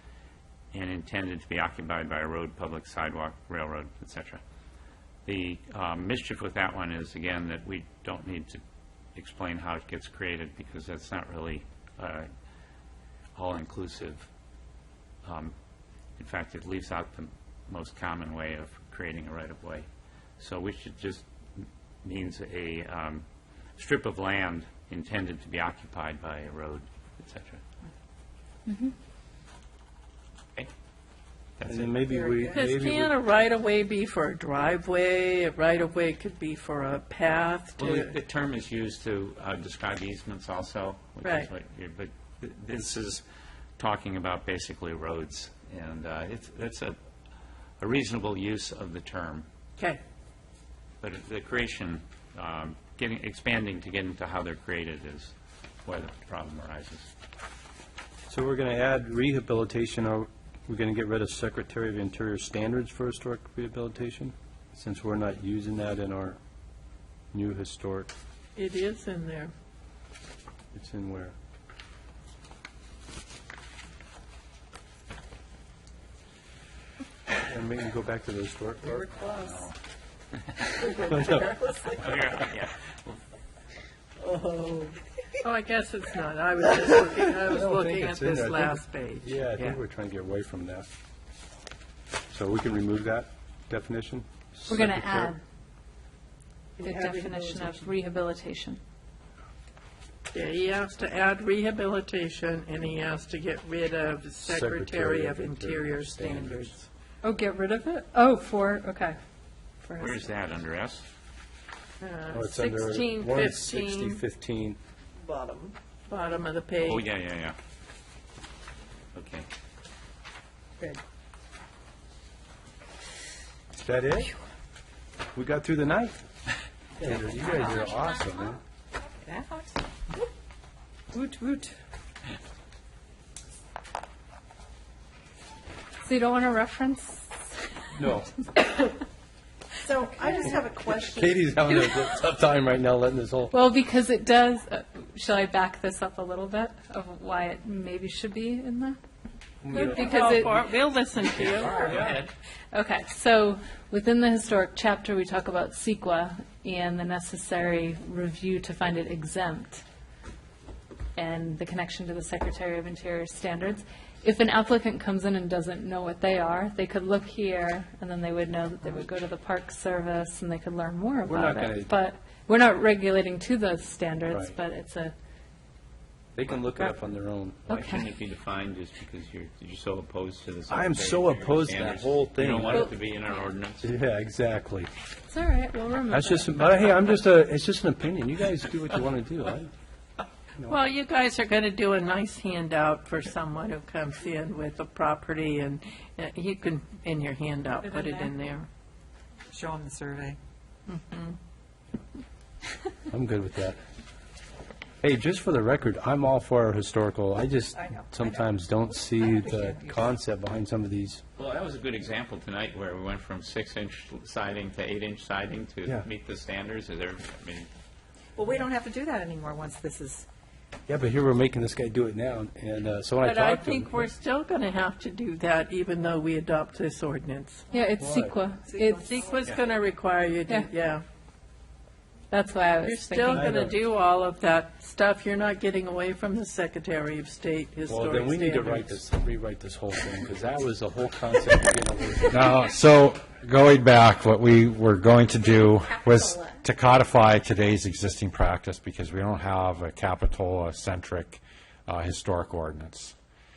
and intended to be occupied by a road, public sidewalk, railroad, et cetera. The uh, mischief with that one is, again, that we don't need to explain how it gets created, because that's not really uh, all-inclusive. Um, In fact, it leaves out the most common way of creating a right-of-way. So we should just means a um, strip of land intended to be occupied by a road, et cetera. Okay? That's And it. then maybe we, Because maybe can we, a right-of-way be for a driveway? A right-of-way could be for a path Well, the- to, the term is used to uh, describe easements also, which is Right. what, you- but th- this is talking about basically roads, and uh, it's, that's a a reasonable use of the term. okay, But the creation, um, getting, expanding to get into how they're created is where the problem arises. so we're going to add rehabilitation, or we're going to get rid of Secretary of Interior standards for historic rehabilitation, since we're not using that in our new historic, it is in there. it's in where? And we can go back to the historic part. close. Yeah. Oh, I guess it's not. I was just looking, I was don't think looking at it's in there. this I think last page. Yeah, I think we're trying to get away from that. So we can remove that definition? We're going to Secretary- add the definition of rehabilitation. Yeah, he has to add rehabilitation, and he has to get rid of Secretary of Interior Standards. Oh, get rid of it? Oh, for, okay. For us. Where's that, under S? Oh, it's under 16, 160, 15. Bottom. Bottom of the Oh, page. yeah, yeah, yeah. Okay. Good. Is that it? We got through the night. Andrew, You guys are awesome, man. Woot, woot. So you don't want to reference? No, So I just have a question. Katie's having a tough time right now letting this whole, Well, because it does, uh, shall I back this up a little bit of why it maybe should be in there? Because Go it, for it. We'll listen to you. Okay, so within the historic chapter, we talk about CEQA and the necessary review to find it exempt and the connection to the Secretary of Interior standards. If an applicant comes in and doesn't know what they are, they could look here and then they would know that they would go to the Park Service and they could learn more not about gonna- it. But we're not regulating to those standards, Right. but it's a, they can look it up on their own. Why shouldn't Okay. it be defined just because you're, you're so opposed to the I Secretary am so of Interior opposed to that standards? whole You don't thing. want it to be in our ordinance? Yeah, exactly. it's all right, we'll remember. That's just, but hey, I'm just a, it's just an opinion. You guys do what you want to do. I- Well, you guys are going to do a nice handout for someone who comes in with a property, and uh, you can, in your handout, put it in there. Show them the survey. I'm good with that. Hey, just for the record, I'm all for our historical. I just sometimes don't see the concept behind some of these. Well, that was a good example tonight where we went from six-inch siding to eight-inch siding Yeah. to meet the standards. Is there, I mean, Well, we don't have to do that anymore once this is, Yeah, but here we're making this guy do it now, and uh, so when I But I talked to him. think we're still going to have to do that, even though we adopt this ordinance. Yeah, it's Why? CEQA. It's, CEQA's going to require you to, Yeah. yeah. that's why I You're was still thinking. going to do all of that stuff. You're not getting away from the Secretary of State Well, Historic then we need to write Standards. this, rewrite this whole thing, because that was the whole concept. of getting away from- No, Uh, so going back, what we were going to do was to codify today's existing practice because we don't have a Capitola-centric uh, historic ordinance.